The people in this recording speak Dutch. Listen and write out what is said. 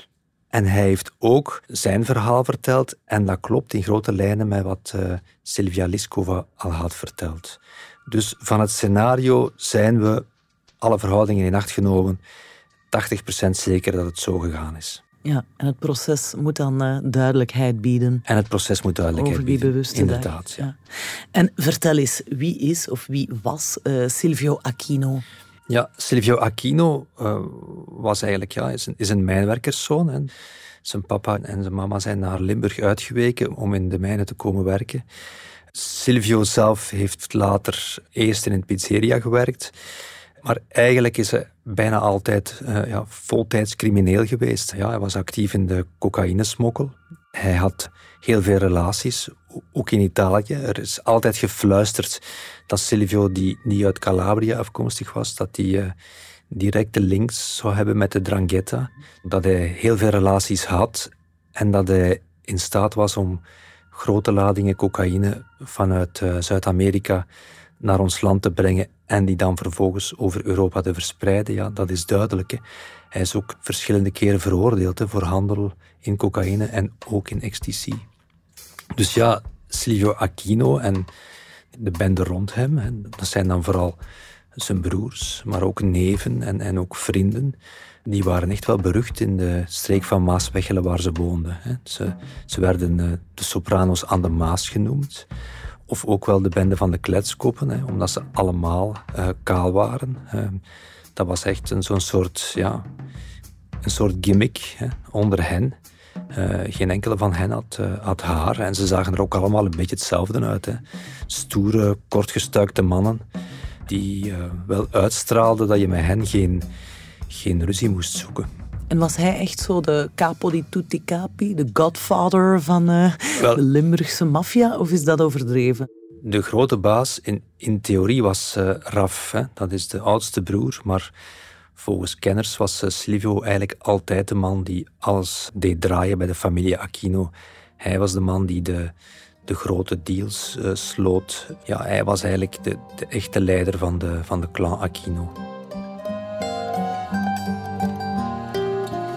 En hij heeft ook zijn verhaal verteld. En dat klopt in grote lijnen met wat uh, Silvia Liskova al had verteld. Dus van het scenario zijn we, alle verhoudingen in acht genomen, 80% zeker dat het zo gegaan is. Ja, en het proces moet dan uh, duidelijkheid bieden. En het proces moet duidelijkheid over die bieden. bewuste Inderdaad, ja. En vertel eens, wie is of wie was uh, Silvio Aquino? Ja, Silvio Aquino uh, was eigenlijk ja, is, een, is een mijnwerkerszoon. Hè. Zijn papa en zijn mama zijn naar Limburg uitgeweken om in de mijnen te komen werken. Silvio zelf heeft later eerst in een pizzeria gewerkt. Maar eigenlijk is hij bijna altijd uh, ja, voltijds crimineel geweest. Ja, hij was actief in de cocaïnesmokkel. Hij had heel veel relaties, ook in Italië. Er is altijd gefluisterd dat Silvio, die niet uit Calabria afkomstig was, dat hij uh, directe links zou hebben met de Drangheta. Dat hij heel veel relaties had en dat hij in staat was om grote ladingen cocaïne vanuit uh, Zuid-Amerika naar ons land te brengen en die dan vervolgens over Europa te verspreiden, ja, dat is duidelijk. Hè. Hij is ook verschillende keren veroordeeld voor handel in cocaïne en ook in ecstasy. Dus ja, Silvio Aquino en de bende rond hem, hè, dat zijn dan vooral zijn broers, maar ook neven en, en ook vrienden. Die waren echt wel berucht in de streek van Maaswechelen waar ze woonden. Hè. Ze, ze werden uh, de sopranos aan de Maas genoemd. Of ook wel de bende van de kletskoppen, hè, omdat ze allemaal uh, kaal waren. Uh, dat was echt zo'n soort, ja, een soort gimmick hè, onder hen. Uh, geen enkele van hen had, had, haar. En ze zagen er ook allemaal een beetje hetzelfde uit. Hè. Stoere, kortgestuikte mannen die wel uitstraalden dat je met hen geen, geen ruzie moest zoeken. En was hij echt zo de capo di tutti capi, de godfather van uh, Wel, de Limburgse maffia, of is dat overdreven? De grote baas in, in theorie was uh, Raf, hè? dat is de oudste broer, maar volgens kenners was uh, Silvio eigenlijk altijd de man die alles deed draaien bij de familie Aquino. Hij was de man die de, de grote deals sloot. Ja, hij was eigenlijk de, de echte leider van de, van de clan Aquino.